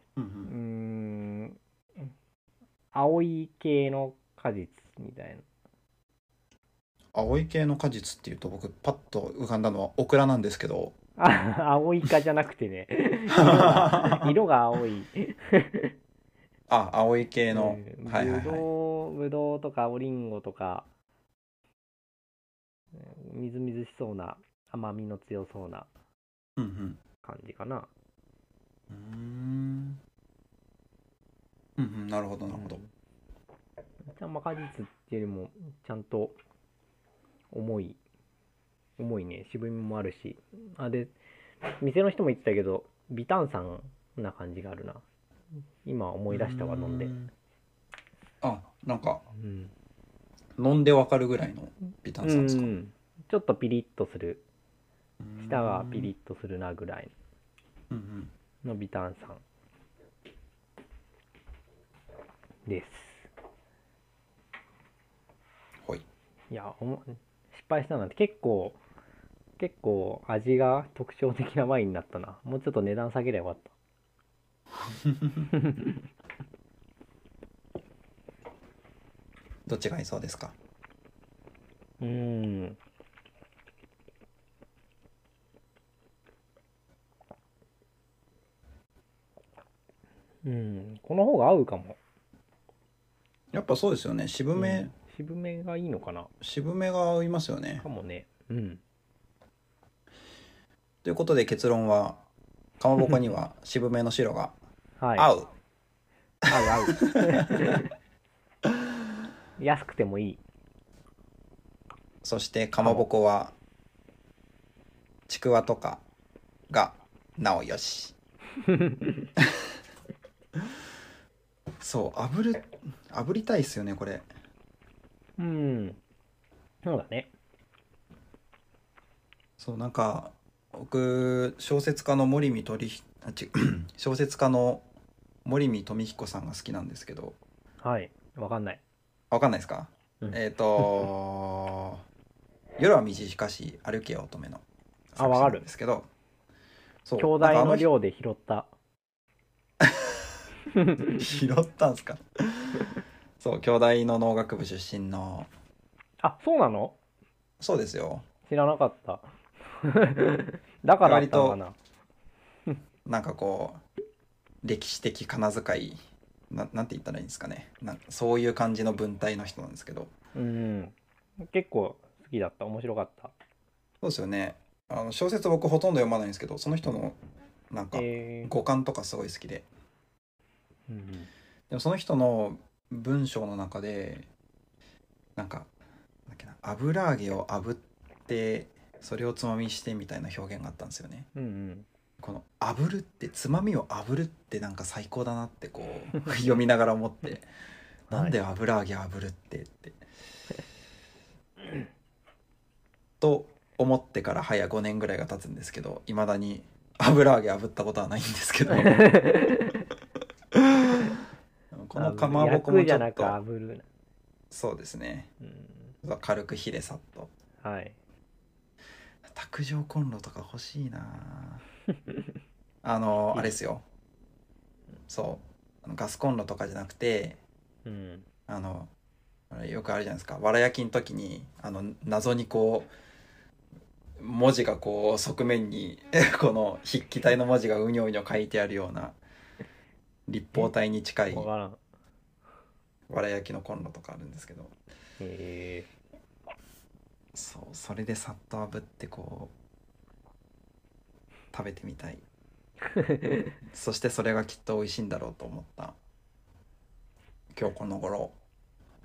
うんううーんん、青い系の果実みたいな。 青い系の果実っていうと僕パッと浮かんだのはオクラなんですけどあ、青いかじゃなくてね。 色が あ色が青い。青い系の、うんはいはいぶはいどうぶどうとかおりんごとかうんみずみずしそうな甘みの強そうなうん感じかなうんうーんうんうんなるほどなるほど、うん、まあ果実っていうよりもちゃんと重い重いね渋みもあるしあで店の人も言ってたけど微炭酸な感じがあるな今思い出したわ飲んでうあなんかうん飲んでわかるぐらいのビタン酸ですかうんちょっとピリッとする舌がピリッッとするなぐらいうんうんのビタン酸ですほいいやおもしっ敗したなんて結構結構味が特徴的なワインになったなもうちょっと値段下げればよかったどっちが合いそうですかうーんうん、この方が合うかも、やっぱそうですよね渋うめ、ん渋めがいいのかな渋めが合いますよねかもねうんということで結論はかまぼこに は渋めの白がはい合うう、合う合う 安くてもいいそしてかまぼこはちくわとかがなおよしそう炙る炙りたいっすよねこれうんそうだねそうなんか僕小説家の森見取りあち 小説家の森見富彦さんが好きなんですけどはいわかんないあわかんないですか、うんえっ、と夜は短し歩けよ乙女のあわかるなんですけどそう兄弟なんかあの人量で拾った拾ったんすかそう京大の農学部出身のあそうなのそうですよ知らなかった だからだったのかななんかこう歴史的仮名遣いななんて言ったらいいんですかねなんそういう感じの文体の人なんですけどうん結構好きだった面白かったそうですよねあの小説僕ほとんど読まないんですけどその人のなんかえー五感とかすごい好きでうんうんでもその人の文章の中でなんかなんだっけな油揚げを炙ってそれをつまみにしてみたいな表現があったんですよねうんうんこの「炙る」ってつまみを炙るってなんか最高だなってこう読みながら思って「なんで油揚げ炙るって」って。と思ってから早5年ぐらいが経つんですけどいまだに油揚げ炙ったことはないんで すけどこのかまぼこも焼くちじょゃなっくと炙るなそうですねうん軽くヒレさっとはい卓上コンロとか欲しいなぁあのあれですよそうあのガスコンロとかじゃなくてうんあのあれよくあるじゃないですかわら焼きの時にあの謎にこう文字がこう側面に この筆記体の文字がうにょうにょ書いてあるような立方体に近いわわからんら焼きのコンロとかあるんですけどえそうそれでさっと炙ってこう食べてみたいそしてそれがきっと美味しいんだろうと思った今日この頃